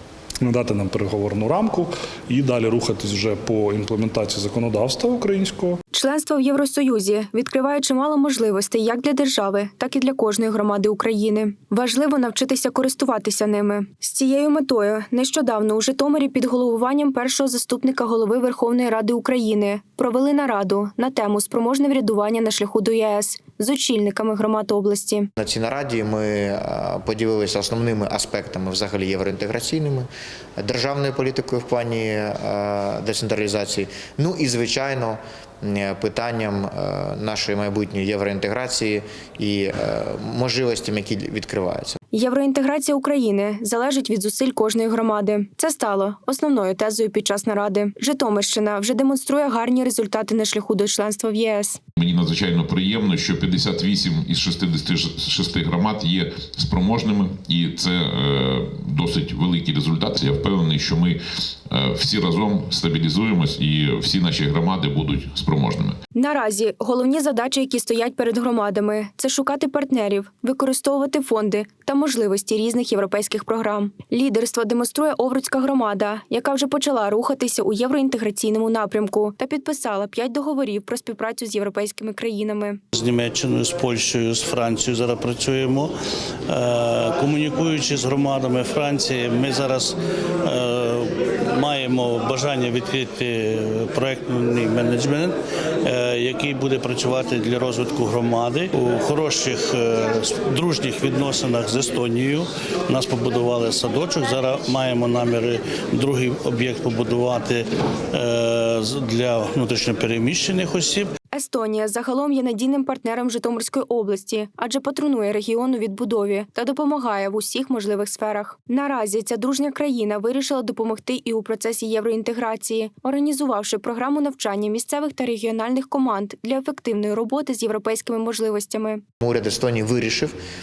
Надати нам переговорну рамку і далі рухатись вже по імплементації законодавства українського. Членство в Євросоюзі відкриває чимало можливостей як для держави, так і для кожної громади України. Важливо навчитися користуватися ними. З цією метою нещодавно у Житомирі під головуванням першого заступника голови Верховної Ради України провели нараду на тему спроможне врядування на шляху до ЄС з очільниками громад області. На цій нараді ми е, поділилися основними аспектами взагалі євроінтеграційними, державною політикою в плані е, децентралізації. Ну і звичайно питанням е, нашої майбутньої євроінтеграції і е, можливостями, які відкриваються. Євроінтеграція України залежить від зусиль кожної громади. Це стало основною тезою під час наради. Житомирщина вже демонструє гарні результати на шляху до членства в ЄС. Мені надзвичайно приємно, що 58 із 66 громад є спроможними, і це е, досить великий результат. Я впевнений, що ми е, всі разом стабілізуємось і всі наші громади будуть спроможними. Наразі головні задачі, які стоять перед громадами, це шукати партнерів, використовувати фонди та можливості різних європейських програм. Лідерство демонструє Овруцька громада, яка вже почала рухатися у євроінтеграційному напрямку та підписала п'ять договорів про співпрацю з європейськими країнами. З Німеччиною, з Польщею, з Францією зараз працюємо. Е, Комунікуючи з громадами Франції, ми зараз е, маємо бажання відкрити проектний менеджмент, е, який буде працювати для розвитку громади у хороших е, дружніх відносинах з Естонією. У нас побудували садочок. Зараз маємо наміри другий об'єкт побудувати е, для внутрішньопереміщених осіб. Естонія загалом є надійним партнером Житомирської області, адже патронує регіону відбудові та допомагає в усіх можливих сферах. Наразі ця дружня країна вирішила допомогти і у процесі євроінтеграції, організувавши програму навчання місцевих та регіональних команд для ефективної роботи з європейськими можливостями. Уряд Естонії вирішив